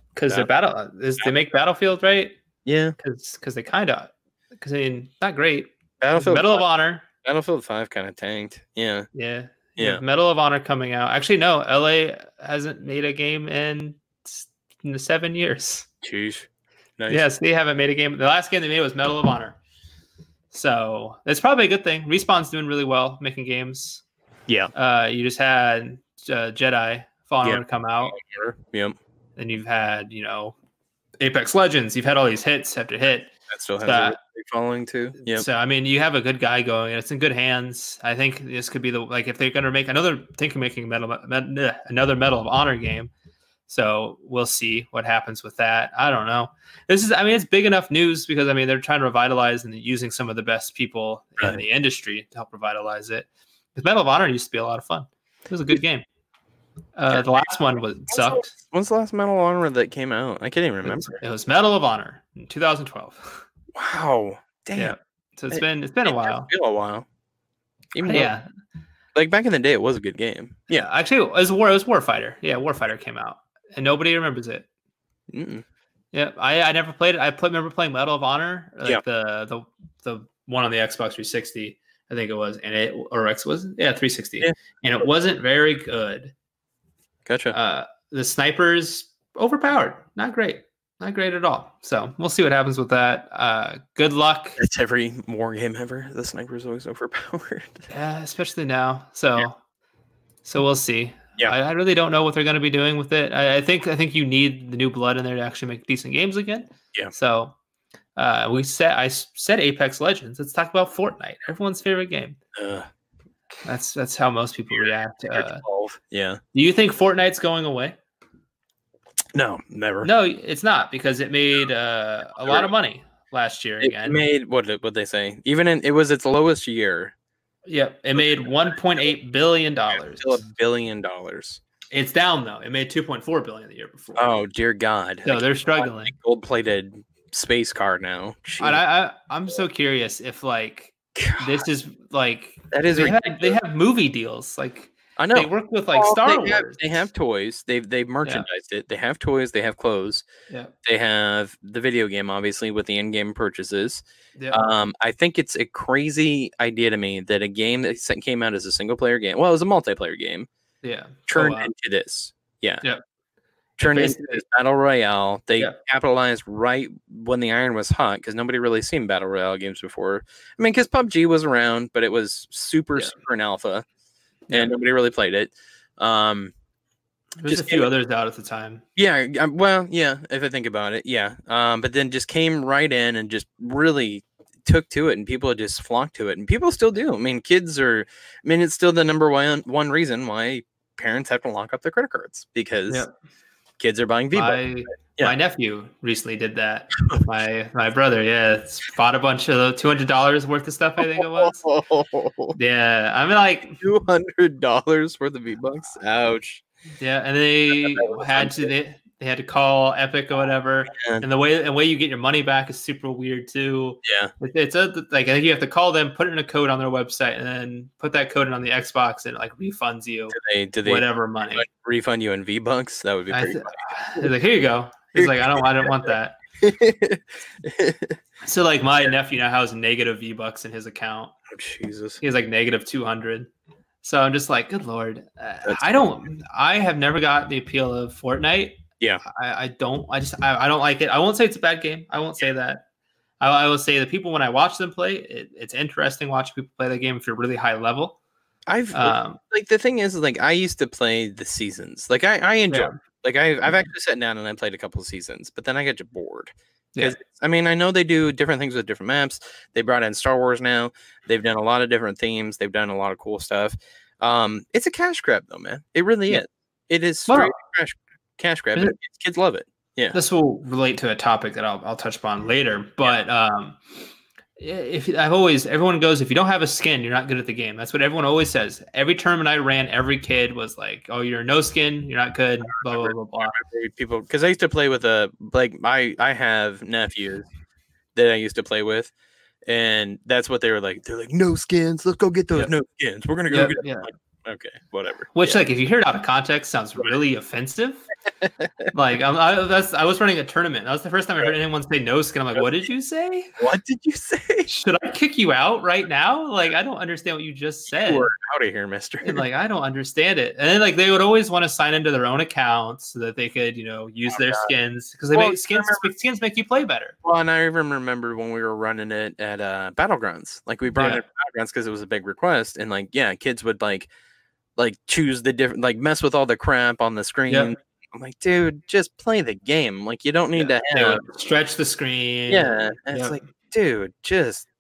Because the battle uh, is they make Battlefield right yeah because because they kind of because I mean not great. battlefield Medal of Honor, battlefield 5 kind of tanked yeah yeah, yeah Medal of Honor coming out. Actually, no, LA hasn't made a game in, s- in seven years. Jeez. Nice. Yes, they haven't made a game. The last game they made was Medal of Honor, so it's probably a good thing. Respawn's doing really well making games. Yeah. Uh, you just had uh, Jedi Fallen Yeah. Order come out, Yep. and you've had you know Apex Legends. You've had all these hits after hit. That still has That- a big following too. Yep. So I mean, you have a good guy going, and it's in good hands. I think this could be the like if they're going to make another thinking making medal med, eh, another Medal of Honor game. So we'll see what happens with that. I don't know. This is I mean, it's big enough news because I mean they're trying to revitalize and using some of the best people Right. in the industry to help revitalize it. Because Medal of Honor used to be a lot of fun. It was a good game. Uh, the last one was sucked. When's the last Medal of Honor that came out? I can't even It was, remember. it was Medal of Honor in 2012. Wow. Damn. Yeah. So it's It- been it's been It a does while. feel a while. Even though- Yeah, Like back in the day, it was a good game. Yeah, actually, it was War. It was Warfighter. Yeah, Warfighter came out, and nobody remembers it. Mm-mm. Yeah, I, I never played it. I pl- remember playing Medal of Honor, like Yeah. the the the one on the Xbox 360, I think it was, and it or X was yeah 360, Yeah. and it wasn't very good. Gotcha. Uh, the snipers overpowered, not great, not great at all. So we'll see what happens with that. Uh, good luck, That's every war game ever. The sniper's always overpowered. uh, especially now. So so we'll see. Yeah. I, I really don't know what they're going to be doing with it. I, I think I think you need the new blood in there to actually make decent games again. Yeah. So uh, we said I s- said Apex Legends. Let's talk about Fortnite, everyone's favorite game. Uh, That's that's how most people react. Uh, 12. Yeah. do you think Fortnite's going away? No, never. No, it's not because it made uh, a lot of money last year It again. made what did what they say? Even in it was its lowest year, Yep, it made 1.8 billion dollars. still a billion dollars. It's down though. It made 2.4 billion the year before. Oh dear God! so they're struggling. Gold plated space car now. And I, I I'm so curious if like Jeez. this is like that is they have, they ridiculous. have movie deals like I know. they work with like Well, Star they Wars. have, they have toys. They've they've merchandised it. They have toys. They have clothes. yeah, They have the video game, obviously, with the in-game purchases. yeah. Um, I think it's a crazy idea to me that a game that s- came out as a single-player game, well, it was a multiplayer game, yeah. Oh, turned wow. into this. Yeah. Yep. Turned into Basically- this battle royale. They Yeah. capitalized right when the iron was hot because nobody really seen battle royale games before. I mean, because PUBG was around, but it was super, Yeah. super in alpha, Yeah. and nobody really played it. Um, There's just a few gave it- others out at the time. Yeah, um, well, yeah, if I think about it, yeah. Um, but then just came right in and just really took to it and people just flocked to it and people still do. I mean, kids are I mean, it's still the number one one reason why parents have to lock up their credit cards because Yeah. kids are buying V-Bucks. My, Yeah. Oh, my nephew recently did that. my my brother, yeah, bought a bunch of two hundred dollars worth of stuff. I think it was. Yeah, I'm like, Two hundred dollars worth of V Bucks. Uh, Ouch. Yeah, and they that was Oh, had to they, they had to call Epic or whatever. Yeah. And the way the way you get your money back is super weird too. Yeah. It- It's a, like I think you have to call them, put in a code on their website, and then put that code in on the Xbox, and it like refunds you Do they do they whatever money. refund you in V Bucks? That would be I pretty. th- It's like here you go. It's like I don't I don't want that. So like my nephew now has negative V bucks in his account. Oh, Jesus. He has like negative two hundred. So I'm just like, good lord, uh, That's I don't. I have never got the appeal of Fortnite. Yeah. I, I don't. I just I, I don't like it. I won't say it's a bad game. I won't say that. I, I will say the people when I watch them play, it, it's interesting watching people play the game if you're really high level. I've Um, like the thing is is, like I used to play the seasons. Like I I enjoy. Yeah. Mm-hmm. Like I I've actually sat down and I played a couple of seasons, but then I get bored. Yeah. 'Cause, I mean, I know they do different things with different maps. They brought in Star Wars now. They've done a lot of different themes. They've done a lot of cool stuff. Um, it's a cash grab though, man. It really Yeah. is. It is straight Well- cash cash grab. Is and kids- Kids love it. this will relate to a topic that I'll, I'll touch upon later, but um, if I've always everyone goes, if you don't have a skin, you're not good at the game. That's what everyone always says. Every tournament I ran, every kid was like, "Oh, you're no skin, you're not good." Blah blah blah blah. They- People, because I used to play with a like I I have nephews that I used to play with, and that's what they were like. They're like, no skins. Let's go get those Yep. no skins. We're gonna go Yeah, get yeah. Okay, whatever. Which, yeah. like, if you hear it out of context, sounds really offensive. like, I'm, I, that's, I was running a tournament. That was the first time I heard anyone say no skin. I'm like, what did you say? what did you say? Should I kick you out right now? Like, I don't understand what you just said. We're out of here, Mister. And, like, I don't understand it. And then, like, they would always want to sign into their own accounts so that they could, you know, use their skins because they Well, make skins. skins make you play better. well, and I even remember when we were running it at uh, Battlegrounds. Like we brought Yeah. it to Battlegrounds because it was a big request, and like yeah, kids would like like choose the different like mess with all the crap on the screen. I'm like, dude, just play the game. Like you don't need to They have. would stretch the screen. Yeah, and Yeah. it's like, dude, just